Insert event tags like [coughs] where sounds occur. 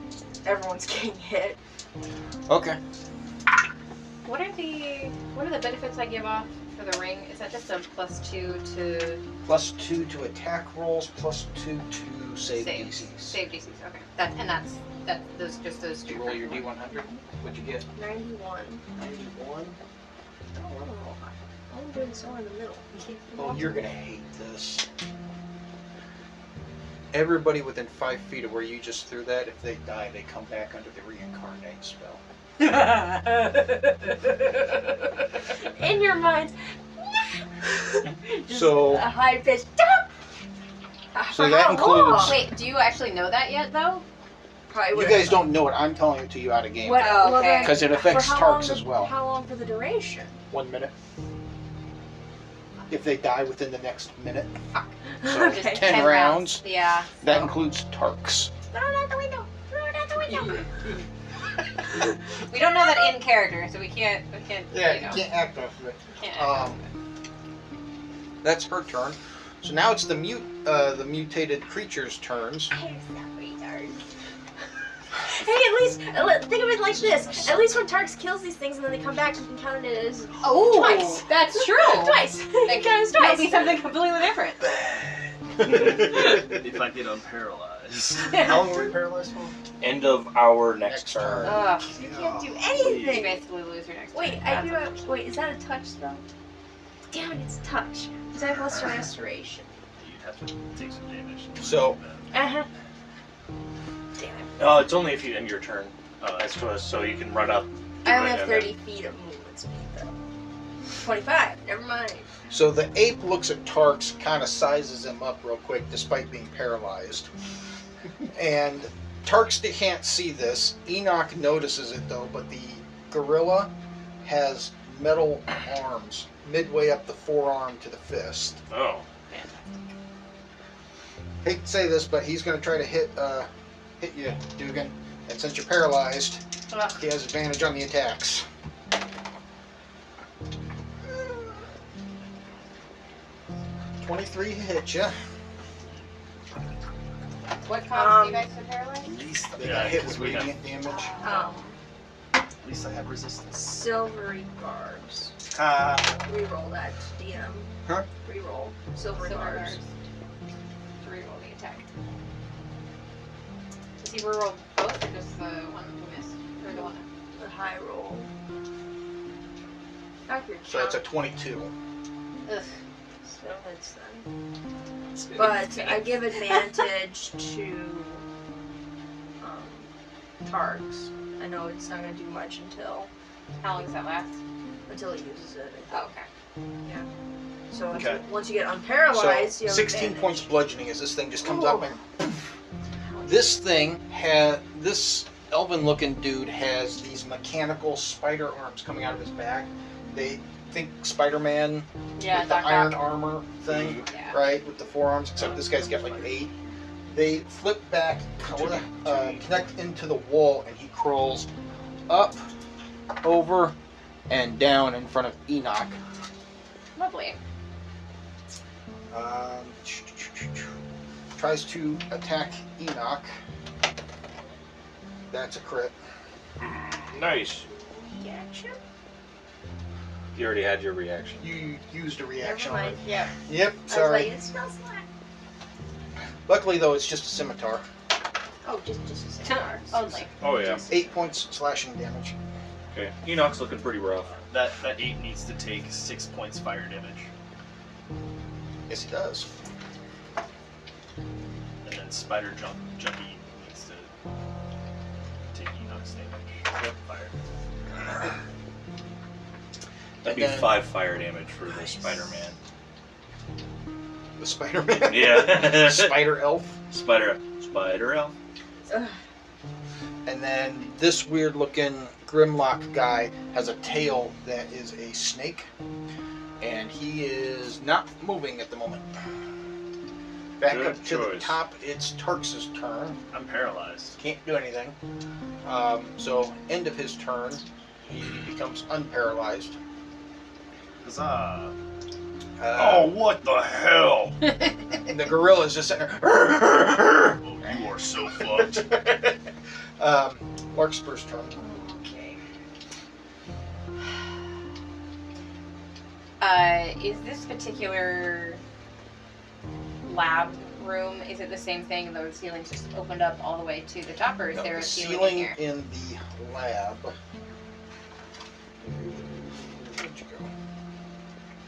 everyone's [laughs] getting hit. Okay. [laughs] What are the what are the benefits I give off for the ring? Is that just a plus two to Plus two to attack rolls. Plus two to save save DCs. save DCs? Okay, that and that's that those just those You two. roll your D100. What'd you get? 91. 91. I don't want to roll high. I'm doing this all in the middle. [laughs] Oh, you're gonna hate this. Everybody within five feet of where you just threw that, if they die, they come back under the reincarnate spell. [laughs] In your mind. Just [laughs] So- a high pitch. So [laughs] that includes- Oh, Wait, do you actually know that yet though? Probably You would- guys don't know it. I'm telling it to you out of game What? Oh, well, okay. then, because it affects for how long Tarks the- as well. How long for the duration? One minute. If they die within the next minute, So, Just [laughs] okay. ten rounds. Yeah. that includes Tarks. Throw it out the window. Throw it out the window. [laughs] We don't know that in character, so we can't we can't you know, can't act off of it. can't- Um, that's her turn. So now it's the mute, uh, the mutated creature's turns. You're so retarded. Hey, at least at le- think of it like this. At least when Tarks kills these things and then they come back, you can count it as Oh, twice. That's true. twice. It It counts might twice. be something completely different. [laughs] [laughs] if I get unparalyzed. How long were we paralyzed for? End of our Next next turn. Ugh. You can't do You anything. basically lose your next. Wait, turn. I do That's a wait. Is that a touch spell? Damn it, it's touch. Because I have lesser restoration. You'd have to take some damage. So- Uh huh. Damn it. No, Uh, it's only if you end your turn. Uh, as to us, so you can run up. I only Right, have okay. thirty feet of movement speed though. Twenty-five. Never mind. So the ape looks at Tarks, kind of sizes him up real quick, despite being paralyzed. and Tarks d- can't see this. Enoch notices it though, but the gorilla has metal arms midway up the forearm to the fist. Oh. Hate to say this, but he's going to try to hit uh, hit you, Dugan. And since you're paralyzed, Ugh. he has advantage on the attacks. Twenty-three hit you. What Um, caused you guys to paralyze? At least, They got hit with because we have, radiant damage. Oh, Um, at least I have resistance. silvery barbs. Ah, Reroll that, DM. Huh? Reroll. Silvery Silver barbs. To reroll the attack. Does he reroll both or just the one we missed? Or the one The high roll. Back your So that's a count. twenty-two. that. Ugh. So it's then. But I give advantage to um, Targs. I know it's not going to do much until How long does that last? until it uses it. Oh, okay. So once, Okay. you, once you get So, unparalyzed, you have 16 advantage. points bludgeoning as this thing just comes up and. This thing had. This elven looking dude has these mechanical spider arms coming out of his back. They think Spider Man Yeah, with the Doc iron Ock. armor thing, Yeah. right? With the forearms, except this guy's got like eight. They flip back, co- uh, connect into the wall, and he crawls up, over, and down in front of Enoch. Lovely. Um, tries to attack Enoch. That's a crit. Nice. Reaction? You already had your reaction. You used a Never reaction on mind. it. Yeah. Yep, I was sorry. like, it smells like. Luckily, though, it's just a scimitar. Oh, just just a second. Only. Oh yeah. Eight points slashing damage. Okay. Enoch's looking pretty rough. That that eight needs to take six points fire damage, Yes, he does. and then Spider Jump Jumpy needs to take Enoch's damage. Yep, [coughs] fire. That'd be And then- five fire damage for the Nice. [laughs] Spider-Man. The Spider Man. Yeah. Spider Elf. Spider. Spider elf. And then this weird looking Grimlock guy has a tail that is a snake. And he is not moving at the moment. Back Good up to the choice. top, it's Tarx's turn. I'm paralyzed. Can't do anything. Um, so, end of his turn, he becomes unparalyzed. Huzzah! Oh. Uh, Oh, what the hell! And the gorilla is just sitting there. [laughs] Oh, you are so fucked. um, Larkspur's turn. Okay. [sighs] Uh, is this particular lab room? Is it the same thing? Though the ceiling's just opened up all the way to the top, or is No, there a the ceiling, ceiling in here? in the lab. Where'd you go?